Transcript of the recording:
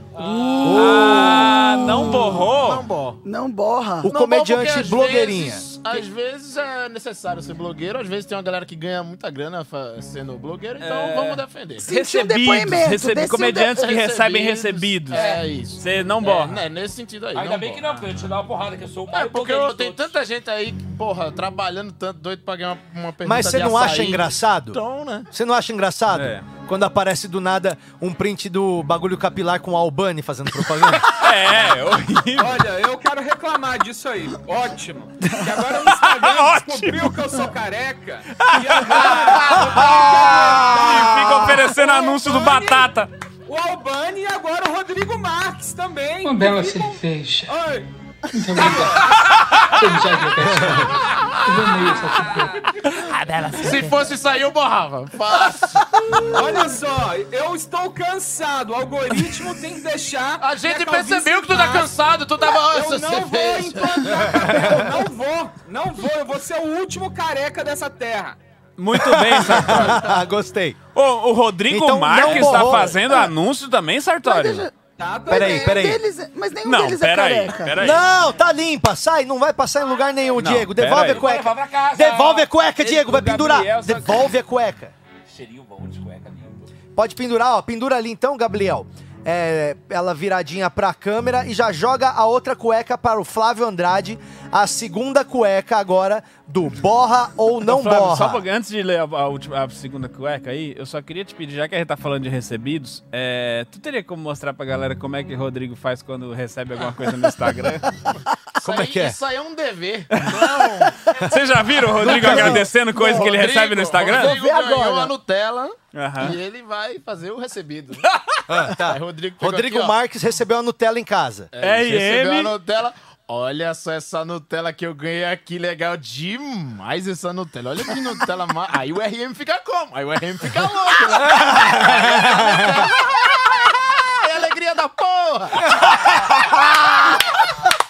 Ah, não borrou? Não borro. Não borra. O Não comediante borro porque às blogueirinha. vezes- às vezes é necessário ser blogueiro, às vezes tem uma galera que ganha muita grana fa- sendo blogueiro, então vamos defender. Sim, Sentiu um depoimento, recebi, desceu comediantes que Recebidos, recebem recebidos. É isso. Você não É, borra. né, nesse sentido aí. Ainda bem borro. que não, porque eu ia te dar uma porrada, que eu sou um o É, maior porque blogueiro de tem todos. tanta gente aí, que, porra, trabalhando tanto, doido pra ganhar uma, uma pergunta Mas você de não acha açaí. engraçado? Então, né? Você não acha engraçado? É. Quando aparece do nada um print do bagulho capilar com o Albani fazendo propaganda? É, horrível. Olha, eu quero reclamar disso aí. Ótimo. Que agora o Instagram descobriu que eu sou careca. E agora... Fica oferecendo anúncio do Batata. O Albani e agora o Rodrigo Marques também. Uma bela Ficam- cerveja. Ai, Muito obrigado. Você já viu essa Eu amei essa cerveja. Se fosse sair, eu borrava. Fácil. Olha só, eu estou cansado. O algoritmo tem que deixar. A gente minha calvície percebeu que tu tá em paz. cansado, tu tava... Eu Nossa, não vou cerveja. implantar cabelo, não vou, não vou, eu vou ser o último careca dessa terra. Muito bem, Sartori. ah, gostei. Ô, o Rodrigo Então não Marques tá borrou. fazendo anúncio também, Sartori? Tá, tá Peraí, bem. peraí. Deles, é- mas nenhum Não, deles é peraí, careca. peraí. Não, tá limpa, sai, não vai passar em lugar nenhum, Diego. pera aí. Devolve a cueca. Vai pra casa. Devolve a cueca, Esse Diego, do vai pendurar. Gabriel só- Devolve a cueca. Cheirinho bom de cueca, lindo. Pode pendurar, ó, pendura ali então, Gabriel. É, ela viradinha pra câmera e já joga a outra cueca para o Flávio Andrade. A segunda cueca agora do borra ou não Flávio, Então borra. Só um pouquinho, antes de ler a, a última- a segunda cueca aí, eu só queria te pedir, já que a gente tá falando de recebidos, é, tu teria como mostrar pra galera como é que o Rodrigo faz quando recebe alguma coisa no Instagram? Como é Isso que aí- é? Isso aí é um dever. Não. Vocês já viram o Rodrigo agradecendo coisa que ele Rodrigo- recebe no Instagram? Rodrigo Vou ver ganhou agora. a Nutella Aham. e ele vai fazer o recebido. Ah, tá. Aí Rodrigo pegou Rodrigo aqui, ó. Marques recebeu a Nutella em casa. É, Ele recebeu IM. a Nutella. Olha só essa Nutella que eu ganhei aqui, legal demais essa Nutella. Olha que Nutella mais. Aí o RM fica como? Aí o RM fica louco, né? É Ai, alegria da porra!